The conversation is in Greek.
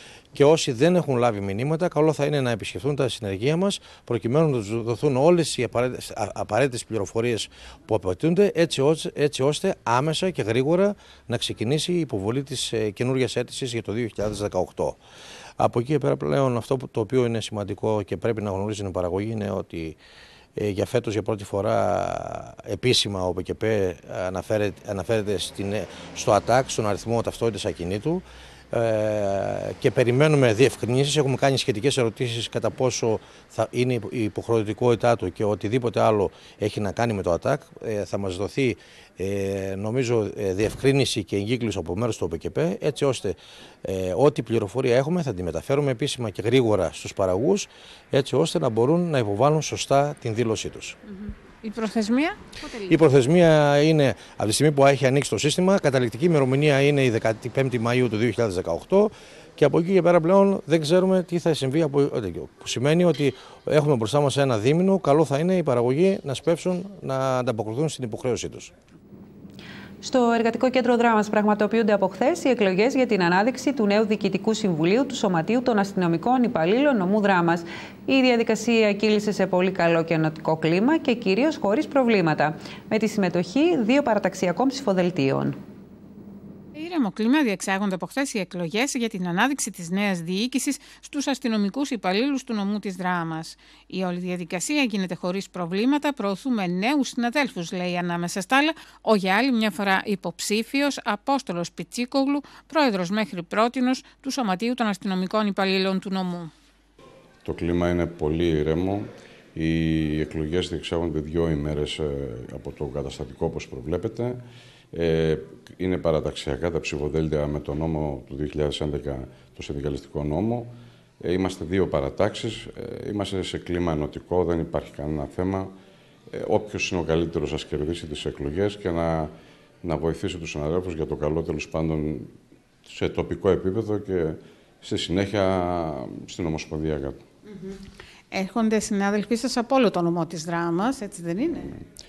και όσοι δεν έχουν λάβει μηνύματα, καλό θα είναι να επισκεφθούν τα συνεργεία μας προκειμένου να τους δοθούν όλες οι απαραίτητες πληροφορίες που απαιτούνται έτσι, έτσι ώστε άμεσα και γρήγορα να ξεκινήσει η υποβολή της ε, καινούργιας αίτησης για το 2018. Από εκεί πέρα πλέον αυτό το οποίο είναι σημαντικό και πρέπει να γνωρίζει η παραγωγή είναι ότι ε, για φέτος για πρώτη φορά επίσημα ο ΠΚΠ αναφέρεται, αναφέρεται στην, στο ΑΤΑΚ, στον αριθμό ταυτότητας ακινήτου ε, και περιμένουμε διευκρινήσεις. Έχουμε κάνει σχετικές ερωτήσεις κατά πόσο θα είναι η υποχρεωτικότητά του και οτιδήποτε άλλο έχει να κάνει με το ΑΤΑΚ. Ε, θα μας δοθεί ε, νομίζω διευκρίνηση και εγκύκλωση από μέρους του ΟΠΚΠ έτσι ώστε ό,τι πληροφορία έχουμε θα τη μεταφέρουμε επίσημα και γρήγορα στους παραγούς έτσι ώστε να μπορούν να υποβάλουν σωστά την δήλωσή τους. Η προθεσμία; Η προθεσμία είναι από τη στιγμή που έχει ανοίξει το σύστημα, καταληκτική ημερομηνία είναι η 15η Μαΐου του 2018 και από εκεί και πέρα πλέον δεν ξέρουμε τι θα συμβεί. Από... Που σημαίνει ότι έχουμε μπροστά μας ένα δίμηνο, καλό θα είναι οι παραγωγοί να σπεύσουν να ανταποκριθούν στην υποχρέωσή τους. Στο Εργατικό Κέντρο Δράμας πραγματοποιούνται από χθες οι εκλογές για την ανάδειξη του νέου Διοικητικού Συμβουλίου του Σωματείου των Αστυνομικών Υπαλλήλων Νομού Δράμας. Η διαδικασία κύλησε σε πολύ καλό και ενωτικό κλίμα και κυρίως χωρίς προβλήματα, με τη συμμετοχή δύο παραταξιακών ψηφοδελτίων ήρεμο κλίμα διεξάγονται από χθες οι εκλογές για την ανάδειξη της νέας διοίκησης στους αστυνομικούς υπαλλήλους του νομού της Δράμας. Η όλη διαδικασία γίνεται χωρίς προβλήματα. Προωθούμε νέους συναδέλφους, λέει ανάμεσα στα άλλα, ο για άλλη μια φορά υποψήφιος Απόστολος Πιτσίκογλου, πρόεδρος μέχρι πρότινος του Σωματείου των Αστυνομικών Υπαλλήλων του νομού. Το κλίμα είναι πολύ ήρεμο. Οι εκλογές διεξάγονται δύο ημέρες ε, από το καταστατικό, όπως προβλέπετε. Ε, είναι παραταξιακά τα ψηφοδέλτια με το νόμο του 2011, το συνδικαλιστικό νόμο. Ε, είμαστε δύο παρατάξεις, ε, είμαστε σε κλίμα ενωτικό, δεν υπάρχει κανένα θέμα. Ε, όποιος είναι ο καλύτερος ας κερδίσει τις εκλογές και να, να βοηθήσει τους συναδέλφους για το καλό τέλος πάντων σε τοπικό επίπεδο και στη συνέχεια στην Ομοσπονδία κάτω. Έρχονται συνάδελφοί σας από όλο το νομό της Δράμας, έτσι δεν είναι;